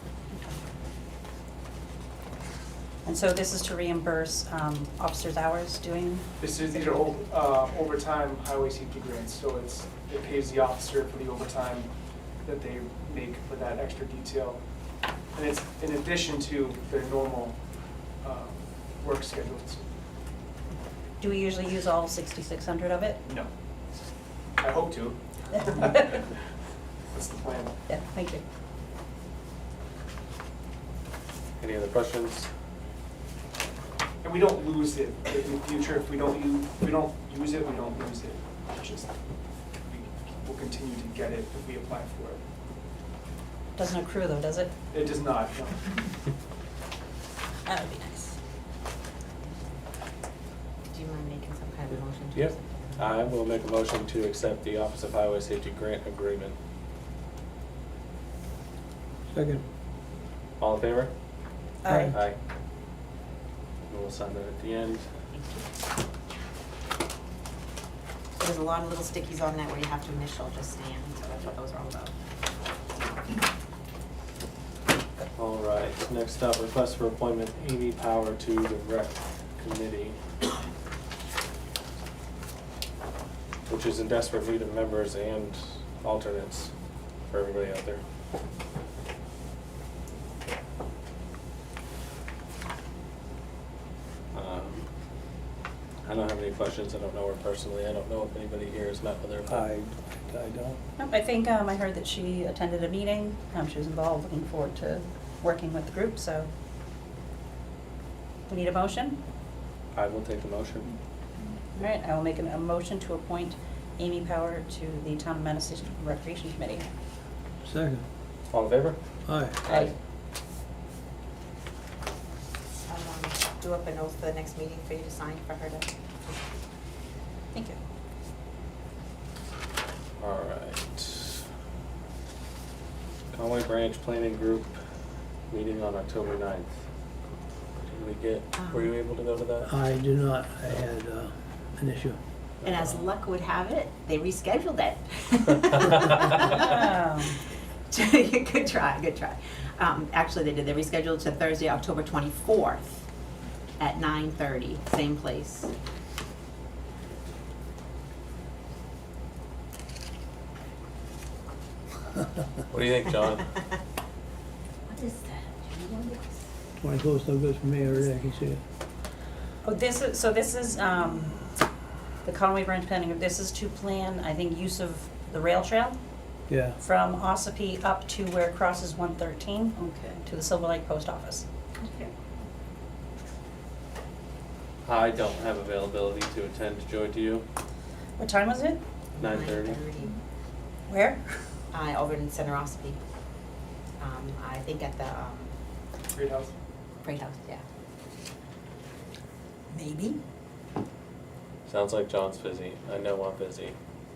And so this is to reimburse um, officers' hours doing, This is, these are o- uh, overtime highway safety grants, so it's, it pays the officer for the overtime that they make for that extra detail. And it's in addition to their normal um, work schedules. do we usually use all 6,600 of it? No. I hope to. That's the plan. Yeah, thank you. Any other questions? And we don't lose it in the future, if we don't use, we don't use it, we don't lose it. It's just, we will continue to get it if we apply for it. Doesn't accrue though, does it? It does not, no. That would be nice. Do you mind making some kind of motion to? Yep. Uh, I will make a motion to accept the Office of Highway Safety Grant Agreement. Second. All in favor? Aye. Aye. And We'll sign that at the end. So There's a lot of little stickies on that where you have to initial just stand, so that's what those are all about. All right, next up, request for appointment Amy Power to the Rec Committee. Which is in desperate need of members and alternates for everybody out there. Um, I don't have any questions, I don't know her personally, I don't know if anybody here has met with her. but- I, I don't. Nope, I think um, I heard that she attended a meeting, um, she was involved, looking forward to working with the group, so. We need a motion? I will take the motion. All right, I will make an- a motion to appoint Amy Power to the Town of Madison Recreation Committee. Second. All in favor? Aye. Aye. Um, Do up a note for the next meeting for you to sign for her to. Thank you. All right. Conway Branch Planning Group meeting on October 9th. Did we get, were you Um. able to go to that? I do not, I had uh, an issue. And as luck would have it, they rescheduled Wow. it. Good try, good try. Um, Actually, they did, they rescheduled to Thursday, October 24th at 9:30, same place. What do you think, John? What is that? Twenty-four's no good for me already, I can see it. Oh, this is, so this is, um, the Conway Branch Planning, this is to plan, I think, use of the rail trail Yeah, from Ossipee up to where it crosses one thirteen Okay. to the Silver Lake Post Office. Okay. I don't have availability to attend. Joy, do you? What time was it? 9:30? Where? Uh, over in Centerosity. Um, I think at the, um, Great house. Freight House, yeah. Maybe? Sounds like John's busy. I know I'm busy.